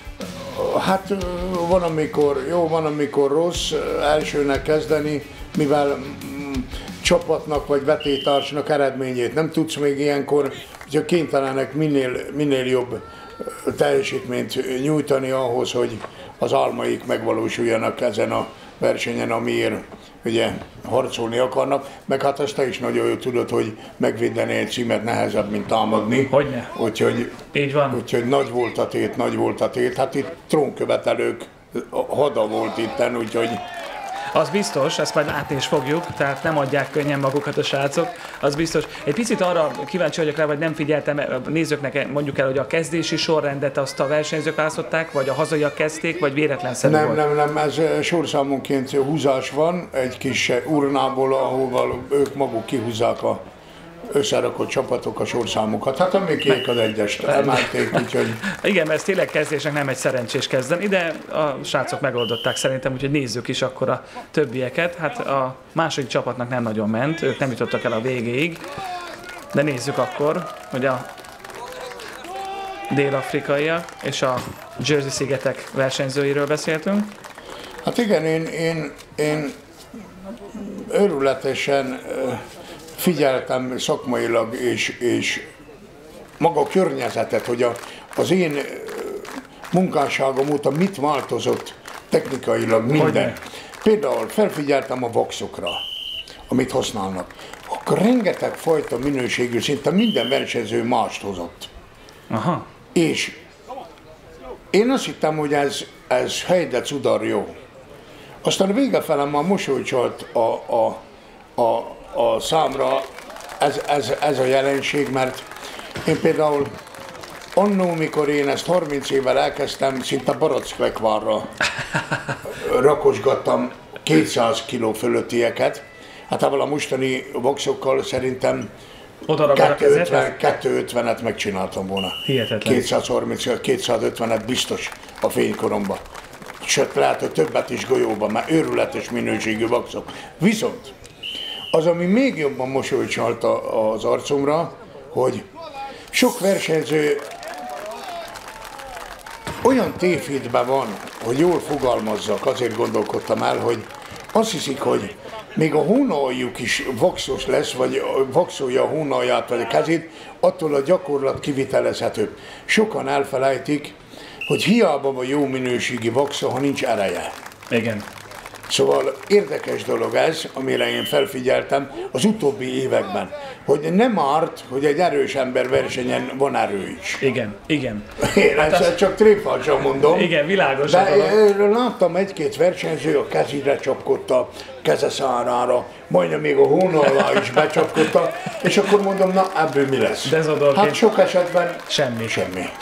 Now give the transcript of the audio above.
Hát van, amikor jó, van, amikor rossz elsőnek kezdeni, mivel mm, csapatnak vagy vetétársnak eredményét nem tudsz még ilyenkor, hogy kénytelenek minél, minél jobb teljesítményt nyújtani ahhoz, hogy az álmaik megvalósuljanak ezen a versenyen, amiért ugye harcolni akarnak, meg hát azt te is nagyon jól tudod, hogy megvédeni egy címet nehezebb, mint támadni. Hogyne. Úgyhogy, Így van. úgyhogy nagy volt a tét, nagy volt a tét. Hát itt trónkövetelők hada volt itten, úgyhogy Az biztos, ezt majd látni is fogjuk, tehát nem adják könnyen magukat a srácok, az biztos. Egy picit arra kíváncsi vagyok rá, vagy nem figyeltem, a nézőknek mondjuk el, hogy a kezdési sorrendet azt a versenyzők választották, vagy a hazaiak kezdték, vagy véletlenszerű nem, volt? nem, nem, ez eh, sorszámonként húzás van, egy kis eh, urnából, ahol ők maguk kihúzzák a összerakott csapatok a sorszámokat. Hát a kék az egyest emelték, úgyhogy Igen, mert ez tényleg kezdésnek nem egy szerencsés kezdeni, de a srácok megoldották szerintem, úgyhogy nézzük is akkor a többieket. Hát a második csapatnak nem nagyon ment, ők nem jutottak el a végéig, de nézzük akkor, hogy a dél-afrikaiak és a Jersey-szigetek versenyzőiről beszéltünk. Hát igen, én, én, én örületesen figyeltem szakmailag és, és maga a környezetet, hogy a, az én munkásságom óta mit változott technikailag minden. Például felfigyeltem a voxokra, amit használnak. Akkor rengeteg fajta minőségű, szinte minden versenyző mást hozott. Aha, És én azt hittem, hogy ez, ez helyde cudar jó. Aztán a vége fele már mosolycsolt a, a, a, a számra ez, ez, ez a jelenség, mert én például annó, mikor én ezt 30 évvel elkezdtem, szinte barackvekvárra rakosgattam 200 kiló fölöttieket. Hát abban a mostani voxokkal szerintem oda ragad a kezedhez? 250, 250-et megcsináltam volna. Hihetetlen. 230 250-et biztos a fénykoromba. Sőt, lehet, hogy többet is golyóban, mert őrületes minőségű vaxok. Viszont az, ami még jobban mosolyt az arcomra, hogy sok versenyző olyan tévhitben van, hogy jól fogalmazzak, azért gondolkodtam el, hogy azt hiszik, hogy még a hónaljuk is vaxos lesz, vagy vaxolja a hónalját, vagy a kezét, attól a gyakorlat kivitelezhető. Sokan elfelejtik, hogy hiába van jó minőségi vaxa, ha nincs ereje. Igen. Szóval érdekes dolog ez, amire én felfigyeltem az utóbbi években, hogy nem árt, hogy egy erős ember versenyen van erő is. Igen, igen. Én ezt csak tréfásan mondom. Igen, világos De láttam egy-két versenyző a kezére csapkodta, keze szárára, majdnem még a hónalá is becsapkodta, és akkor mondom, na ebből mi lesz? Dezodorként. Hát sok esetben Semmi. semmi.